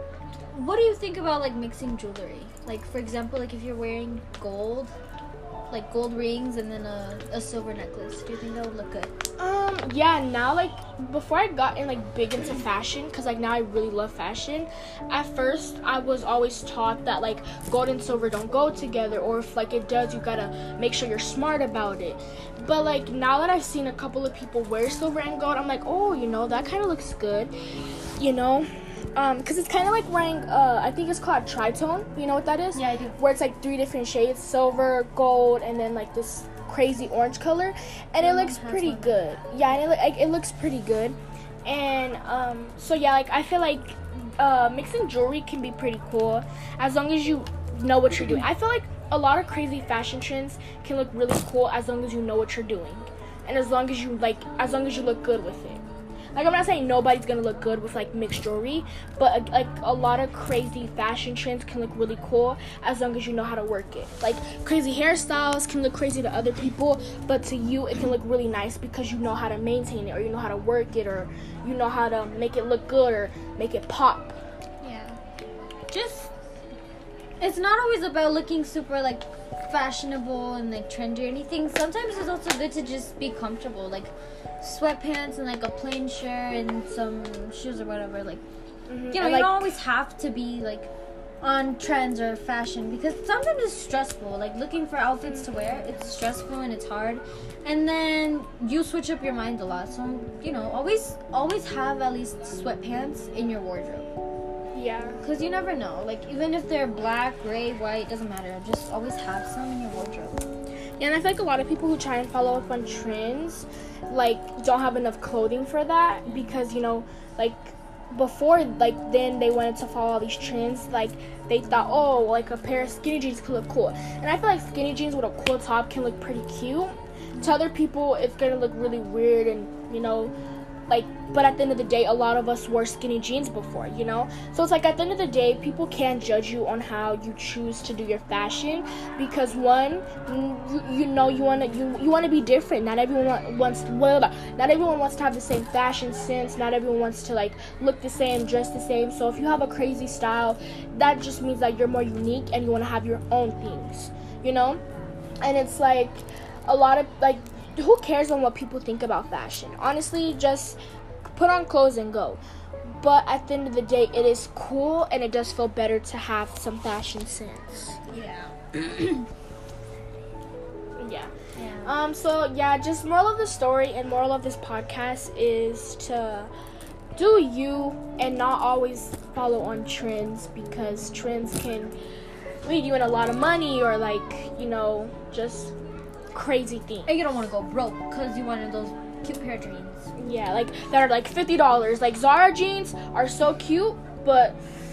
What do you think about like mixing jewelry? Like for example, like if you're wearing gold, like gold rings and then a, a silver necklace, do you think that would look good? Um, yeah, now like before I got in like big into fashion, cause like now I really love fashion. At first, I was always taught that like gold and silver don't go together, or if like it does, you gotta make sure you're smart about it. But like now that I've seen a couple of people wear silver and gold, I'm like, oh, you know that kind of looks good, you know. Um, because it's kind of like wearing uh, I think it's called tritone. You know what that is? Yeah, I do. Where it's like three different shades: silver, gold, and then like this crazy orange color, and it looks pretty one. good. Yeah, and it, like, it looks pretty good. And um, so yeah, like I feel like uh, mixing jewelry can be pretty cool as long as you know what you're doing. I feel like a lot of crazy fashion trends can look really cool as long as you know what you're doing, and as long as you like, as long as you look good with it. Like I'm not saying nobody's gonna look good with like mixed jewelry, but like a lot of crazy fashion trends can look really cool as long as you know how to work it. Like crazy hairstyles can look crazy to other people, but to you it can look really nice because you know how to maintain it or you know how to work it or you know how to make it look good or make it pop. Yeah. Just it's not always about looking super like fashionable and like trendy or anything. Sometimes it's also good to just be comfortable, like sweatpants and like a plain shirt and some shoes or whatever. Like mm-hmm. you know, And, you like- don't always have to be like on trends or fashion because sometimes it's stressful. Like looking for outfits to wear, mm-hmm. it's stressful and it's hard. And then you switch up your mind a lot. So you know, always always have at least sweatpants in your wardrobe. Yeah. Cause you never know. Like even if they're black, gray, white, doesn't matter. Just always have some in your wardrobe. Yeah, and I feel like a lot of people who try and follow up on trends, like, don't have enough clothing for that because, you know, like, before, like, then they wanted to follow all these trends, like, they thought, oh, like, a pair of skinny jeans could look cool. And I feel like skinny jeans with a cool top can look pretty cute. To other people, it's gonna look really weird and, you know, like but at the end of the day a lot of us wore skinny jeans before you know? So it's like at the end of the day people can't judge you on how you choose to do your fashion because one you, you know you want to you, you want to be different. Not everyone wa- wants well not everyone wants to have the same fashion sense. Not everyone wants to like look the same dress the same. So if you have a crazy style that just means that you're more unique and you want to have your own things you know? And it's like a lot of like who cares on what people think about fashion honestly just put on clothes and go but at the end of the day it is cool and it does feel better to have some fashion sense Yeah. yeah Yeah. um so yeah just moral of the story and moral of this podcast is to do you and not always follow on trends because trends can lead you in a lot of money or like you know just crazy things And you don't want to go broke because you wanted those cute pair of jeans. Yeah, like that are like fifty dollars. Like Zara jeans are so cute, but